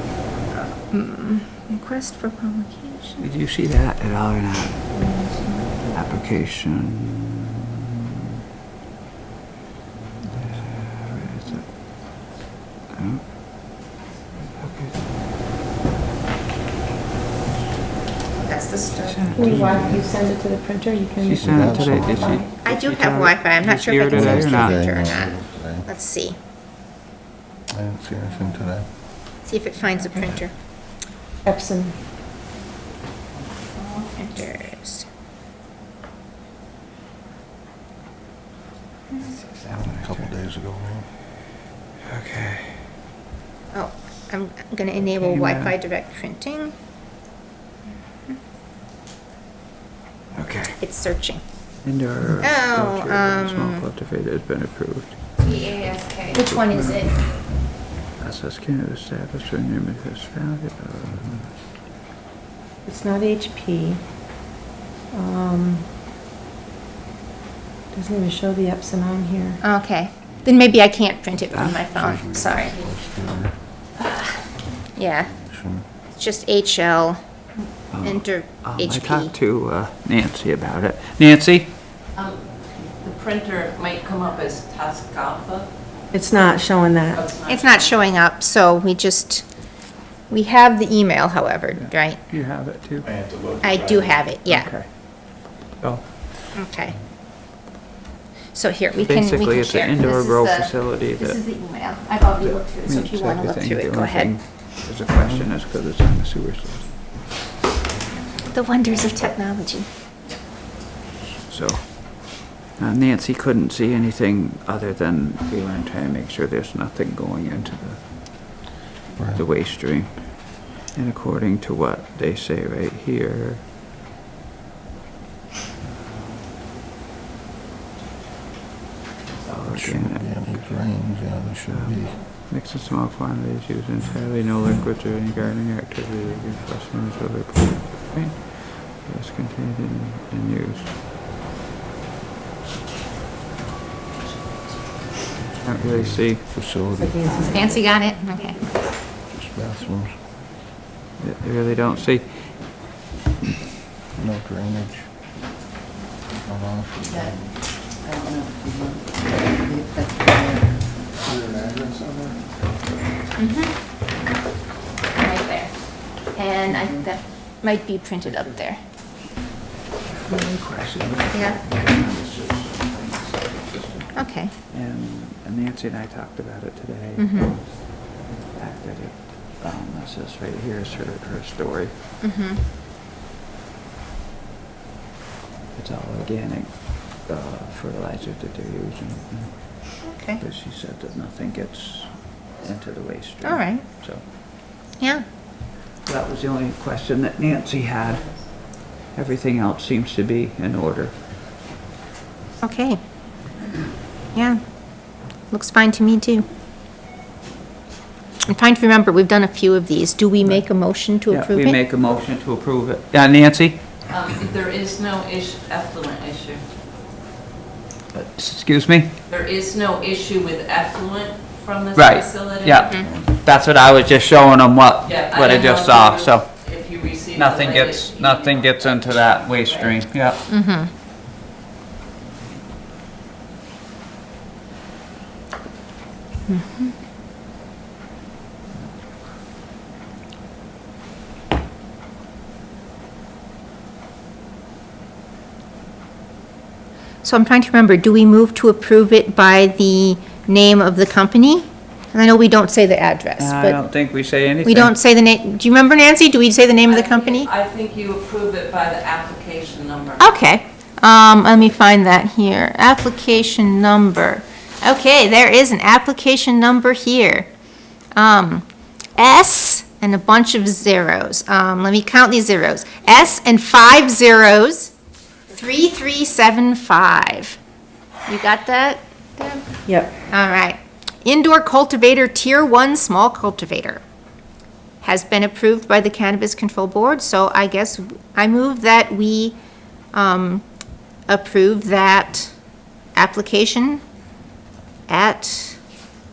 Mm-hmm. Request for publication. Did you see that at all or not? Application. Where is it? Oh. That's the stuff. Okay. Can you walk, you send it to the printer, you can. She sent it today, did she? I do Did have you- Wi-Fi. I'm not did sure you if hear I it can today send it or not? to Today, or no, not. today. Let's see, I didn't see anything today. see if it finds a printer. Epson. Printers. A couple days ago, maybe. Okay. Oh, I'm gonna enable Okay, ma'am. Wi-Fi direct printing. Okay. It's searching. Indoor. Oh, culture of Small um, cultivator has been approved. Which one is it? Access can be established when neighborhood has founded. uh, It's not HP. Um, Doesn't even show the Epson on here. Okay, then maybe I can't print it from my Oh, Ah, phone, sorry. Yeah, Shouldn't- it's just HL, Oh. enter um, I HP. talked to uh, Nancy about it. Nancy? Um, The printer might come up as Tascalpa. It's not showing but that. It's not showing up, so we just, we have the email, however, right? You have it too? I do have it, yeah, Okay. Oh, okay. So here, we can, we can share. basically, it's an indoor This is grow the- facility that. This is the email, I've already looked through it, so if you meets want to look everything. through The it, go only ahead. thing There's a question, is because it's on the sewer system, The wonders of technology. so. uh, Nancy couldn't see anything other than we were trying to make sure there's nothing going into the, Right. the waste stream. And according to what they say right here, There shouldn't be any drains, you know, there should be. Mix in small quantities, use entirely no liquids or any gardening activity that gives customers or their complaint. That's contained in, in use. Can't really see. Facility, Nancy got it? Okay. just bathrooms, I really don't see. no drainage. No lawn for That, drainage. I don't know if you want, if that's there. Mm-hmm. Right there. And I think that might be printed up there. Yeah? Okay. And and Nancy and I talked about it today. Mhm. The fact that it, um, this is right here is her, her story. Mm-hmm. It's all organic, uh, fertilizer that they're using. Okay. But she said that nothing gets into the waste stream. All right. So Yeah. that was the only question that Nancy had. Um, Everything else seems to be in order. Okay. Yeah. Looks fine to me, too. I'm trying to remember, we've done a few of these. Do we make a motion to Yeah, approve We it? make a motion to approve it. Yeah, Nancy? Um, There is no ish- effluent issue. Uh, Excuse me? There is no issue with effluent from this Right, facility. yeah. That's what I was just showing them what, Yeah, what I don't know just if saw, you- so If you receive. the nothing latest gets, nothing email. gets into that waste stream, yeah. So I'm trying to remember, do we move to approve it by the name of the company? And I know we don't say the address, I but don't think we say anything. we don't say the name, do you remember, Nancy? Do we say the name of the I think- company? I think you approve it by the application number. Okay, um, let me find that here. Application number. Okay, there is an application number here. Um, S and a bunch of zeros. Um, let me count these zeros. S and five zeros, three, three, seven, five. You got that, Deb? Yep. All right. Indoor cultivator, tier one, small cultivator. Has been approved by the Cannabis Control Board, so I guess I move that we, um, approve that application at